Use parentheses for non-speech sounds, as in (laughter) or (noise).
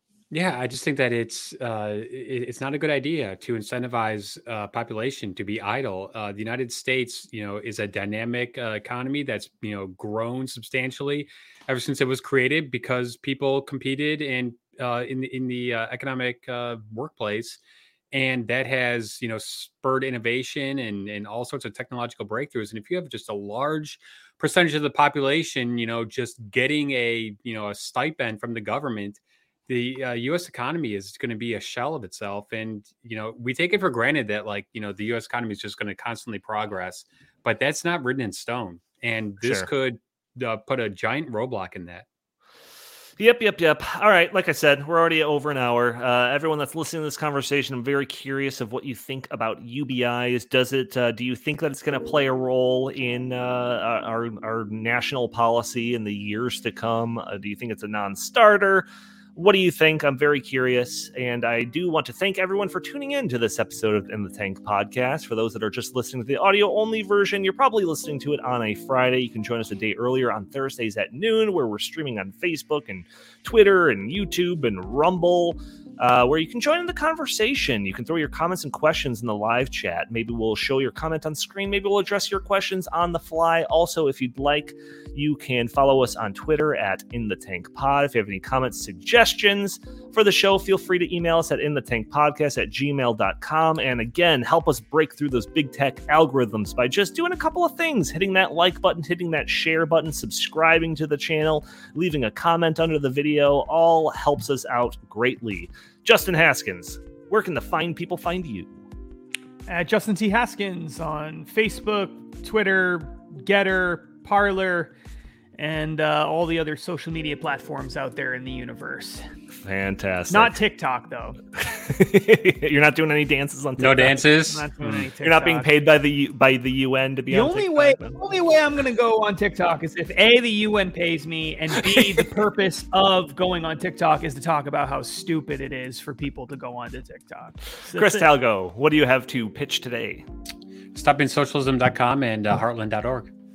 Yeah, I just think that it's uh, it's not a good idea to incentivize uh, population to be idle. Uh, the United States, you know, is a dynamic economy that's you know grown substantially ever since it was created because people competed in uh, in the in the economic workplace and that has you know spurred innovation and and all sorts of technological breakthroughs and if you have just a large percentage of the population you know just getting a you know a stipend from the government the uh, us economy is going to be a shell of itself and you know we take it for granted that like you know the us economy is just going to constantly progress but that's not written in stone and this sure. could uh, put a giant roadblock in that Yep, yep, yep. All right. Like I said, we're already over an hour. Uh, everyone that's listening to this conversation, I'm very curious of what you think about UBIs. Does it? Uh, do you think that it's going to play a role in uh, our our national policy in the years to come? Uh, do you think it's a non-starter? What do you think? I'm very curious. And I do want to thank everyone for tuning in to this episode of In the Tank podcast. For those that are just listening to the audio only version, you're probably listening to it on a Friday. You can join us a day earlier on Thursdays at noon, where we're streaming on Facebook and Twitter and YouTube and Rumble uh, where you can join in the conversation. You can throw your comments and questions in the live chat. Maybe we'll show your comment on screen. Maybe we'll address your questions on the fly. Also, if you'd like, you can follow us on Twitter at In the Tank Pod. If you have any comments, suggestions for the show, feel free to email us at In the Tank Podcast at gmail.com. And again, help us break through those big tech algorithms by just doing a couple of things hitting that like button, hitting that share button, subscribing to the channel, leaving a comment under the video. All helps us out greatly. Justin Haskins, where can the fine people find you? At Justin T. Haskins on Facebook, Twitter, Gettr, Parler, and uh, all the other social media platforms out there in the universe. Fantastic. Not TikTok though. (laughs) (laughs) You're not doing any dances on TikTok. No dances. Not mm. You're not being paid by the by the UN to be the only TikTok, way. The only way I'm going to go on TikTok is if a the UN pays me, and b the (laughs) purpose of going on TikTok is to talk about how stupid it is for people to go onto TikTok. So Chris Talgo, what do you have to pitch today? StoppingSocialism.com and uh, Heartland.org.